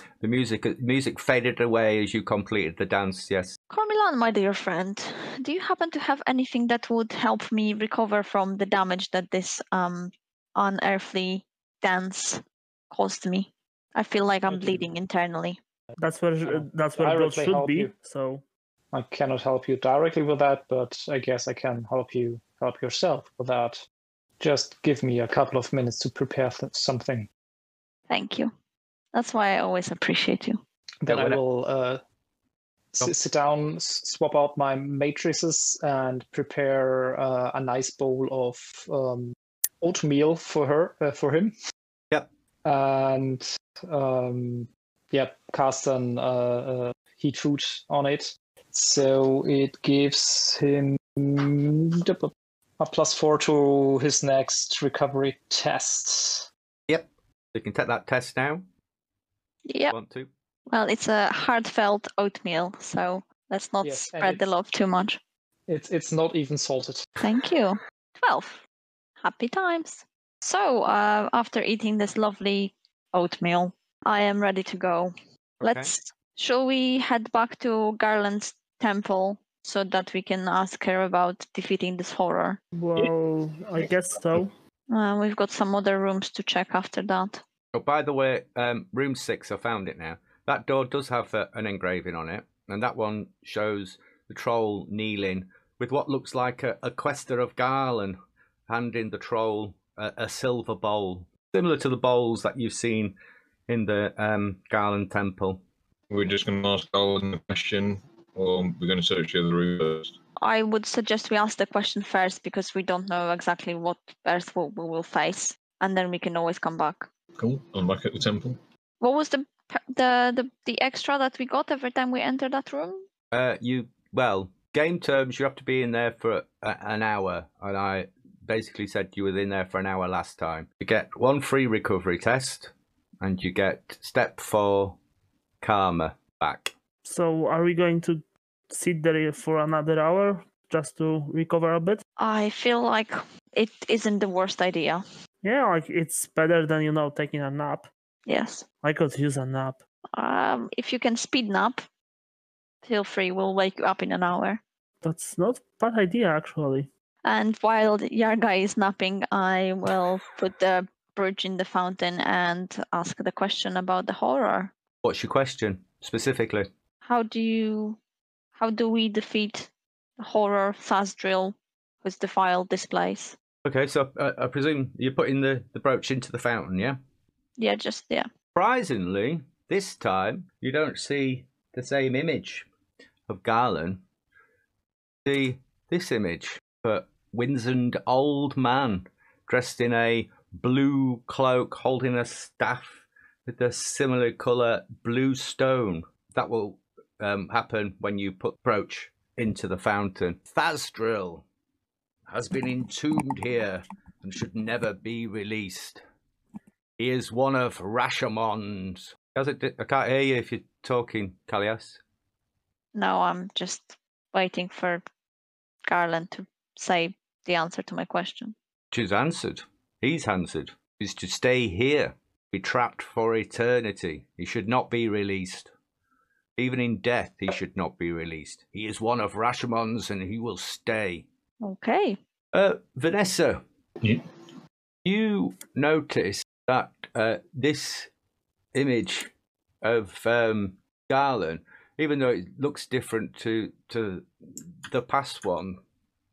The music, music faded away as you completed the dance. Yes. Cormilan, my dear friend, do you happen to have anything that would help me recover from the damage that this um unearthly dance caused me? I feel like I'm bleeding internally. That's where that's where I blood should be. you. So I cannot help you directly with that, but I guess I can help you help yourself with that. Just give me a couple of minutes to prepare th- something. Thank you. That's why I always appreciate you. Then I will uh, s- sit down, s- swap out my matrices, and prepare uh, a nice bowl of um, oatmeal for her, uh, for him. Yep. And um, yep, cast an uh, uh, heat food on it, so it gives him a plus four to his next recovery test. Yep. You can take that test now. Yep. Want to? Well, it's a heartfelt oatmeal, so let's not Yes, spread the love too much. It's it's not even salted. Thank you. 12. Happy times. So, uh, after eating this lovely oatmeal, I am ready to go. Let's. Shall we head back to Garlen's temple so that we can ask her about defeating this horror? Well, I guess so. Uh, we've got some other rooms to check after that. Oh, by the way, um, room six, I found it now. That door does have a, an engraving on it, and that one shows the troll kneeling with what looks like a, a quester of Garlen handing the troll a, a silver bowl, similar to the bowls that you've seen in the um, Garlen temple. We're just going to ask Garlen the question, or we're going to search the other room first. I would suggest we ask the question first because we don't know exactly what Earth we will face, and then we can always come back. Cool. I'm back at the temple. What was the the the, the extra that we got every time we entered that room? Uh, you well, game terms, you have to be in there for a, an hour, and I basically said you were in there for an hour last time. You get one free recovery test, and you get step four karma back. So, are we going to sit there for another hour just to recover a bit? I feel like it isn't the worst idea. Yeah, like it's better than you know taking a nap. Yes. I could use a nap. Um, if you can speed nap, feel free. We'll wake you up in an hour. That's not a bad idea actually. And while the Yarga is napping, I will put the brooch in the fountain and ask the question about the horror. What's your question specifically? How do you, how do we defeat the horror Thasdrill who's defiled this place? Okay, so uh, I presume you're putting the, the brooch into the fountain, yeah? Yeah, just yeah. Surprisingly, this time you don't see the same image of Garlen. See this image, but wizened old man dressed in a blue cloak holding a staff with a similar colour blue stone. That will um, happen when you put brooch into the fountain. Thasdrill has been entombed here and should never be released. He is one of it? I can't hear you if you're talking, Kalias. No, I'm just waiting for Garlen to say the answer to my question. She's answered. He's answered. He's to stay here, be trapped for eternity. He should not be released. Even in death, he should not be released. He is one of Rashamon's and he will stay. Okay. Uh, Vanessa, Yeah. you notice that uh, this image of um, Garlen, even though it looks different to to the past one,